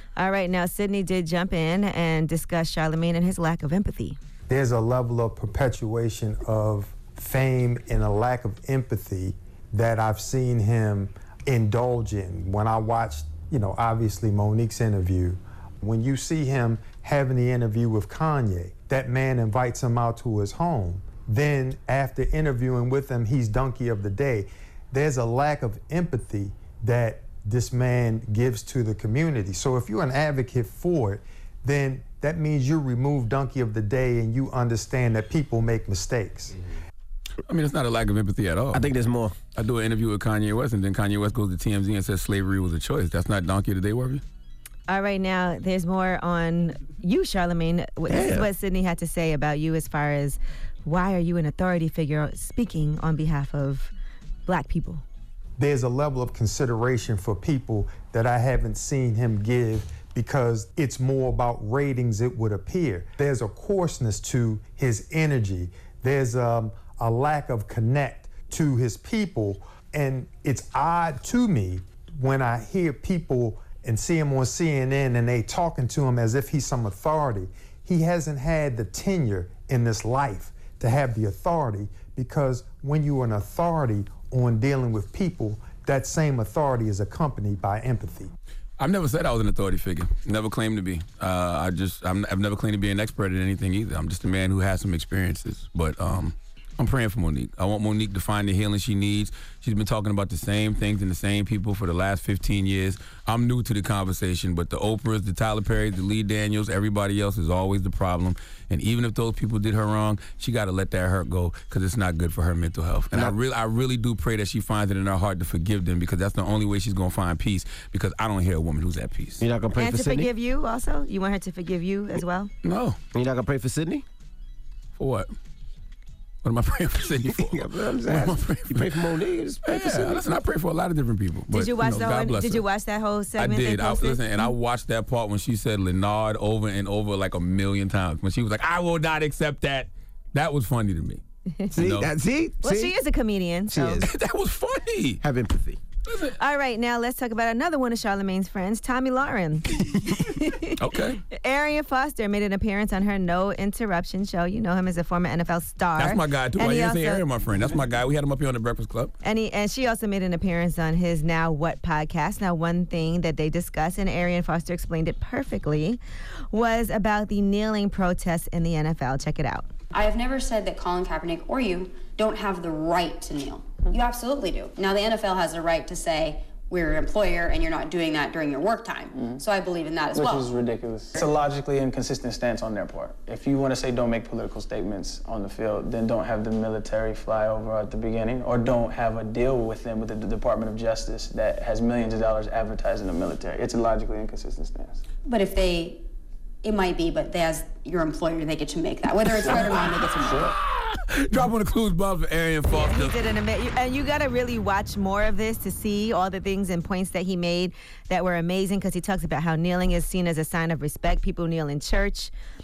All right, now Sydney did jump in and discuss Charlemagne and his lack of empathy. there's a level of perpetuation of fame and a lack of empathy that I've seen him indulge in. When I watched, you know, obviously Monique's interview, when you see him having the interview with Kanye, that man invites him out to his home. Then after interviewing with him, he's donkey of the day. There's a lack of empathy that this man gives to the community. So if you're an advocate for it, then that means you remove donkey of the day and you understand that people make mistakes. I mean, it's not a lack of empathy at all. I think there's more. I do an interview with Kanye West, and then Kanye West goes to TMZ and says slavery was a choice. That's not donkey today, Worthy. All right, now there's more on you, Charlemagne. Wh- This is Yeah. what Sydney had to say about you as far as why are you an authority figure speaking on behalf of black people? There's a level of consideration for people that I haven't seen him give because it's more about ratings, it would appear. There's a coarseness to his energy, there's um, a lack of connect to his people. And it's odd to me when I hear people and see him on CNN and they talking to him as if he's some authority. He hasn't had the tenure in this life to have the authority because when you're an authority on dealing with people, that same authority is accompanied by empathy. I've never said I was an authority figure. Never claimed to be. Uh, I just I'm, I've never claimed to be an expert at anything either. I'm just a man who has some experiences. But um, I'm praying for Monique. I want Monique to find the healing she needs. She's been talking about the same things and the same people for the last 15 years. I'm new to the conversation, but the Oprahs, the Tyler Perry, the Lee Daniels, everybody else is always the problem. And even if those people did her wrong, she got to let that hurt go because it's not good for her mental health. And I really, I really do pray that she finds it in her heart to forgive them because that's the only way she's gonna find peace. Because I don't hear a woman who's at peace. You're not gonna and to forgive you also? You want her to forgive you as well? No. You're not gonna pray for Sydney? For what? What am I praying for Sydney for? What am I praying You pray for Monique. yeah, listen, I pray for a lot of different people. but, did you watch know, the God whole, bless Did her. you watch that whole I segment? they did. I, posted? listen, and I watched that part when she said Leonard over and over like a million times. When she was like, "I will not accept that." That was funny to me. See, that's it. Well, she is a comedian. She so. is. that was funny. Have empathy. All right, now let's talk about another one of Charlamagne's friends, Tommy Lauren. Okay. Arian Foster made an appearance on her No Interruption show. You know him as a former NFL star. That's my guy too. And I he didn't say also- Aaron, my friend. That's my guy. We had him up here on the Breakfast Club. And, he, and she also made an appearance on his Now What podcast. Now, one thing that they discussed, and Arian Foster explained it perfectly, was about the kneeling protests in the NFL. Check it out. I have never said that Colin Kaepernick or you don't have the right to kneel. You absolutely do. Now, the NFL has the right to say, we're your employer and you're not doing that during your work time. So I believe in that as Mm-hmm. Which well. is ridiculous. It's a logically inconsistent stance on their part. If you want to say don't make political statements on the field, then don't have the military fly over at the beginning, or don't have a deal with them with the D- Department of Justice that has millions of dollars advertising the military. It's a logically inconsistent stance. But if they, it might be, but they, as your employer, they get to make that. Whether it's right or wrong, they get to make it. Drop on the clues, Bob, for Arian Foster. He did an ama- you- and you got to really watch more of this to see all the things and points that he made that were amazing because he talks about how kneeling is seen as a sign of respect. People kneel in church.